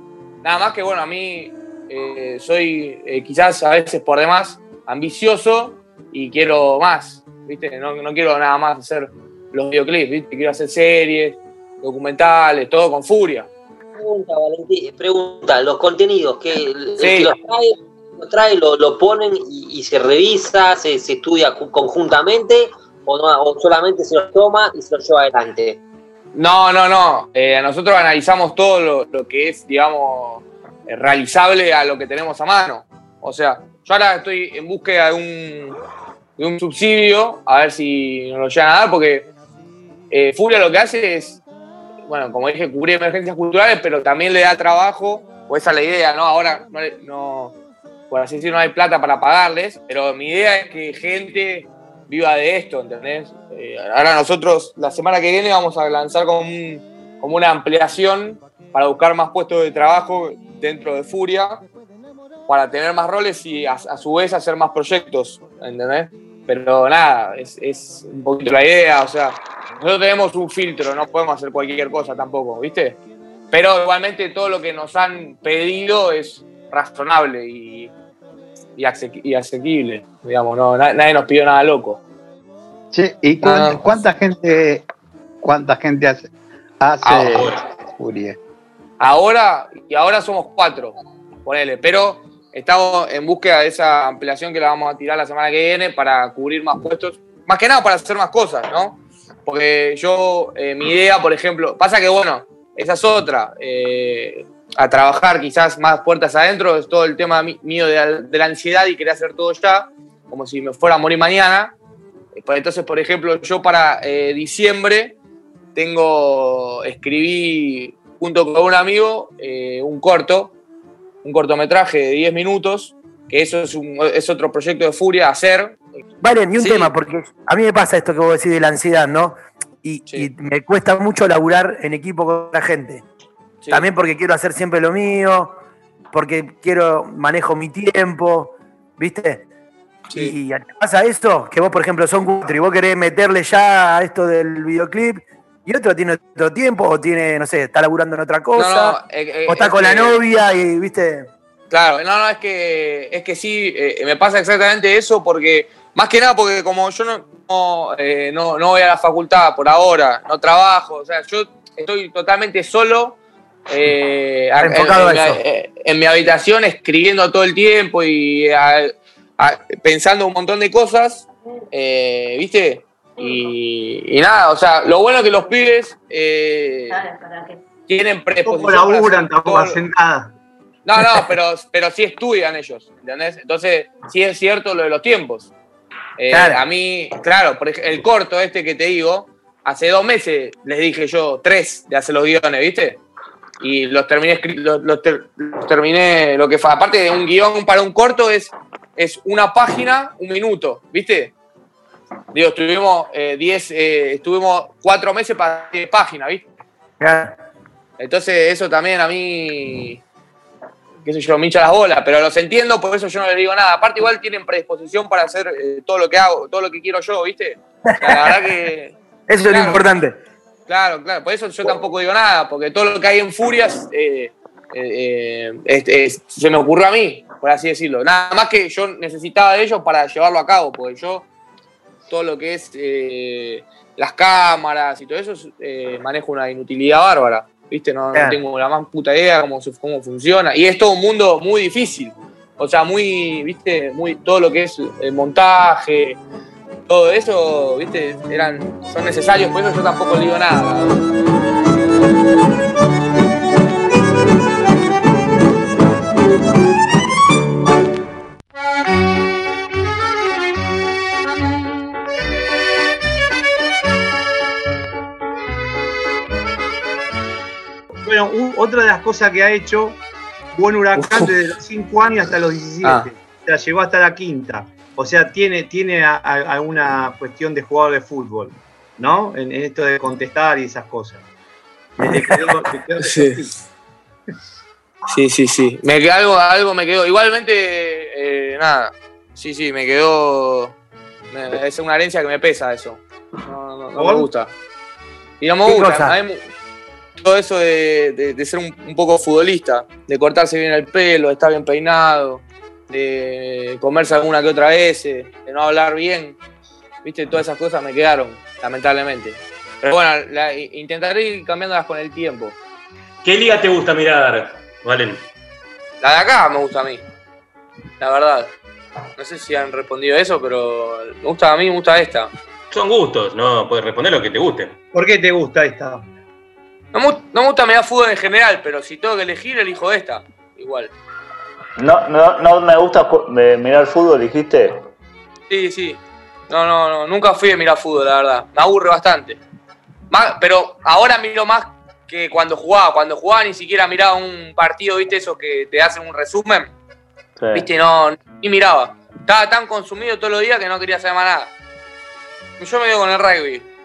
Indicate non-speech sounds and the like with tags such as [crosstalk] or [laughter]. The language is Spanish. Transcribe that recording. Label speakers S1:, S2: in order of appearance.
S1: Nada más que, bueno, a mí eh, soy eh, quizás a veces por demás ambicioso y quiero más, ¿viste? No, no quiero nada más hacer los videoclips, ¿viste? Quiero hacer series, documentales, todo con furia.
S2: Pregunta, Valentín, pregunta, los contenidos que el
S1: Sí.
S2: que los trae, los trae, lo, lo ponen y, y se revisa, se, se estudia ju- conjuntamente o, no, o solamente se los toma y se los lleva adelante.
S1: No, no, no. Eh, nosotros analizamos todo lo, lo que es, digamos, eh, realizable a lo que tenemos a mano. O sea, yo ahora estoy en búsqueda de un, de un subsidio, a ver si nos lo llegan a dar, porque eh, Furia lo que hace es, bueno, como dije, cubrir emergencias culturales, pero también le da trabajo, o esa es la idea, ¿no? Ahora, no, no- por así decirlo, no hay plata para pagarles, pero mi idea es que gente viva de esto, ¿entendés? Eh, ahora nosotros, la semana que viene, vamos a lanzar como, un- como una ampliación para buscar más puestos de trabajo dentro de Furia, para tener más roles y a, a su vez hacer más proyectos, ¿entendés? Pero nada, es, es un poquito la idea, o sea, nosotros tenemos un filtro, no podemos hacer cualquier cosa tampoco, ¿viste? Pero igualmente todo lo que nos han pedido es razonable y, y, asequi- y asequible, digamos, no, na- nadie nos pidió nada loco.
S3: Che, ¿y cuán-
S1: Ah.
S3: cuánta gente cuánta gente hace, hace
S1: Ahora.
S3: Furia?
S1: Ahora, y ahora somos cuatro, ponele, pero estamos en búsqueda de esa ampliación que la vamos a tirar la semana que viene para cubrir más puestos, más que nada para hacer más cosas, ¿no? Porque yo, eh, mi idea, por ejemplo, pasa que bueno, esa es otra, eh, a trabajar quizás más puertas adentro, es todo el tema mío de, de la ansiedad y querer hacer todo ya, como si me fuera a morir mañana. Eh, pues Entonces, por ejemplo, yo para eh, diciembre tengo, escribí junto con un amigo eh, un corto, un cortometraje de 10 minutos, que eso es, un- es otro proyecto de Furia, hacer.
S4: Valen, y un
S1: Sí.
S4: tema, porque a mí me pasa esto que vos decís de la ansiedad, ¿no? Y, y me cuesta mucho laburar en equipo con la gente. También porque quiero hacer siempre lo mío, porque quiero, manejo mi tiempo, ¿viste? Y, y pasa esto, que vos, por ejemplo, son cuatro y vos querés meterle ya a esto del videoclip, y otro tiene otro tiempo, o tiene, no sé, está laburando en otra cosa,
S1: No, no, eh, eh,
S4: o está
S1: es
S4: con la novia y, ¿viste?
S1: Claro, no, no, es que, es que sí, eh, me pasa exactamente eso porque, más que nada porque como yo no, no, no, voy a la facultad por ahora, no trabajo, o sea, yo estoy totalmente solo.
S4: Enfocado
S1: en,
S4: a
S1: en-
S4: eso.
S1: en- en mi habitación escribiendo todo el tiempo y a- a- pensando un montón de cosas, ¿viste? Y, y nada, o sea, lo bueno es que los pibes eh, tienen
S5: laburan,
S1: hacer
S5: tampoco hacen nada.
S1: no, no, pero, pero sí estudian ellos, ¿entendés? Entonces, sí es cierto lo de los tiempos. Eh,
S4: Claro.
S1: A mí, claro, por ej- el corto este que te digo, hace dos meses les dije yo, tres de hacer los guiones, ¿viste? Y los terminé, escri- los, los ter- los terminé, lo que fue, aparte de un guion para un corto es, es una página, un minuto, ¿viste? Digo, estuvimos eh, diez, eh, estuvimos cuatro meses para páginas, ¿viste? Entonces eso también a mí, qué sé yo, me hincha las bolas, pero los entiendo, por eso yo no les digo nada. Aparte igual tienen predisposición para hacer eh, todo lo que hago, todo lo que quiero yo, ¿viste? O sea, la verdad que, [laughs]
S4: Eso es lo importante.
S1: claro, claro, por eso yo tampoco digo nada, porque todo lo que hay en Furias eh, es- es- se me ocurrió a mí, por así decirlo. Nada más que yo necesitaba de ellos para llevarlo a cabo, porque yo todo lo que es eh, las cámaras y todo eso eh, manejo una inutilidad bárbara. ¿Viste? No, tengo la más puta idea cómo, cómo funciona. Y es todo un mundo muy difícil. O sea, muy, ¿viste? Muy, todo lo que es el montaje, todo eso, ¿viste? Eran, son necesarios, por eso yo tampoco le digo nada.
S5: Las cosas que ha hecho, buen huracán desde los 5 años hasta los 17.
S1: Ah.
S5: O sea, llegó hasta la quinta. O sea, tiene, tiene a- cuestión de jugador de fútbol, ¿no? En, en esto de contestar y esas cosas. Te te [laughs]
S1: Sí. Sí, sí, sí. Me quedó, algo, algo me quedó. Igualmente, eh, nada. Sí, sí, me quedó. me- es una herencia que me pesa eso. No, no, no me gusta. Y no me
S4: ¿Qué
S1: gusta. Todo eso de, de- de ser un, un poco futbolista, de cortarse bien el pelo, de estar bien peinado, de comerse alguna que otra vez, de no hablar bien. Viste, todas esas cosas me quedaron, lamentablemente. Pero bueno, la- intentaré ir cambiándolas con el tiempo.
S6: ¿Qué liga te gusta mirar, Valen?
S1: La de acá me gusta a mí. La verdad. No sé si han respondido eso, pero me gusta a mí, me gusta esta.
S6: Son gustos, no puedes responder lo que te guste.
S5: ¿Por qué te gusta esta?
S1: No no me gusta mirar fútbol en general, pero si tengo que elegir, elijo esta. Igual.
S7: No, no, no me gusta mirar fútbol, dijiste.
S1: Sí, sí. No, no, no. Nunca fui a mirar fútbol, la verdad. Me aburre bastante. Más, pero ahora miro más que cuando jugaba. Cuando jugaba ni siquiera miraba un partido, ¿viste? Eso que te hacen un resumen.
S7: Sí.
S1: ¿Viste? No, ni miraba. Estaba tan consumido todos los días que no quería saber más nada. Yo me quedo con el rugby.